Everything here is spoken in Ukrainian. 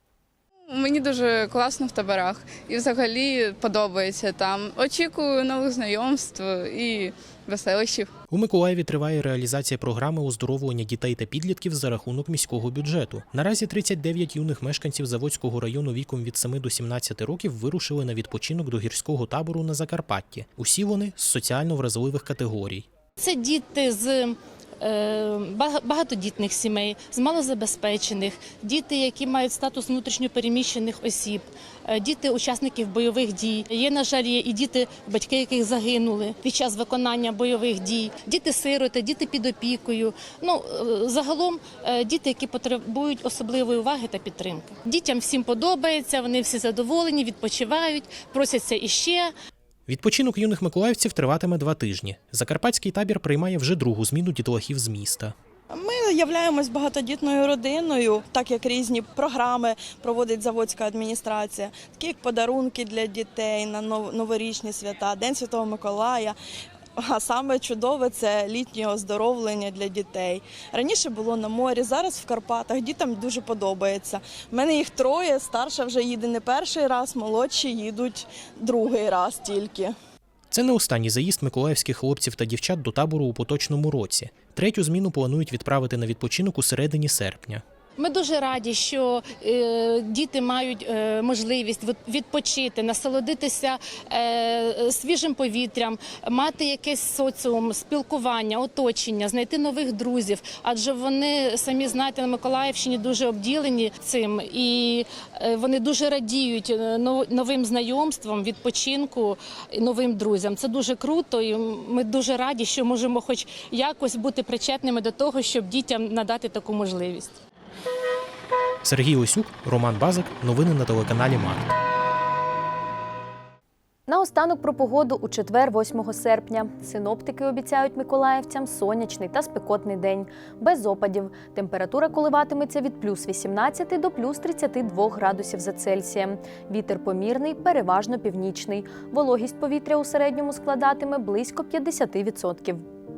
Мені дуже класно в таборах і взагалі подобається там. Очікую нових знайомств і веселищів. У Миколаєві триває реалізація програми оздоровлення дітей та підлітків за рахунок міського бюджету. Наразі 39 юних мешканців Заводського району віком від 7 до 17 років вирушили на відпочинок до гірського табору на Закарпатті. Усі вони з соціально вразливих категорій. Це діти з е, багатодітних сімей, з малозабезпечених, діти, які мають статус внутрішньопереміщених осіб, діти учасників бойових дій. Є, на жаль, є і діти, батьки яких загинули під час виконання бойових дій, діти-сироти, діти під опікою. Ну е, загалом е, діти, які потребують особливої уваги та підтримки. Дітям всім подобається, вони всі задоволені, відпочивають, просяться іще. Відпочинок юних миколаївців триватиме два тижні. Закарпатський табір приймає вже другу зміну дітлахів з міста. Ми являємось багатодітною родиною, так як різні програми проводить заводська адміністрація, такі як подарунки для дітей на новорічні свята, День Святого Миколая. А саме чудове це літнє оздоровлення для дітей. Раніше було на морі, зараз в Карпатах. Дітям дуже подобається. У мене їх троє. Старша вже їде не перший раз, молодші їдуть другий раз тільки. Це не останній заїзд миколаївських хлопців та дівчат до табору у поточному році. Третю зміну планують відправити на відпочинок у середині серпня. Ми дуже раді, що е, діти мають е, можливість відпочити, насолодитися е, свіжим повітрям, мати якесь соціум, спілкування, оточення, знайти нових друзів. Адже вони самі знаєте на Миколаївщині дуже обділені цим, і вони дуже радіють новим знайомствам, відпочинку, новим друзям. Це дуже круто, і ми дуже раді, що можемо, хоч якось бути причетними до того, щоб дітям надати таку можливість. Сергій Осюк, Роман Базик. Новини на телеканалі Март. Наостанок про погоду у четвер, 8 серпня. Синоптики обіцяють миколаївцям сонячний та спекотний день, без опадів. Температура коливатиметься від плюс 18 до плюс 32 градусів за Цельсієм. Вітер помірний, переважно північний. Вологість повітря у середньому складатиме близько 50%.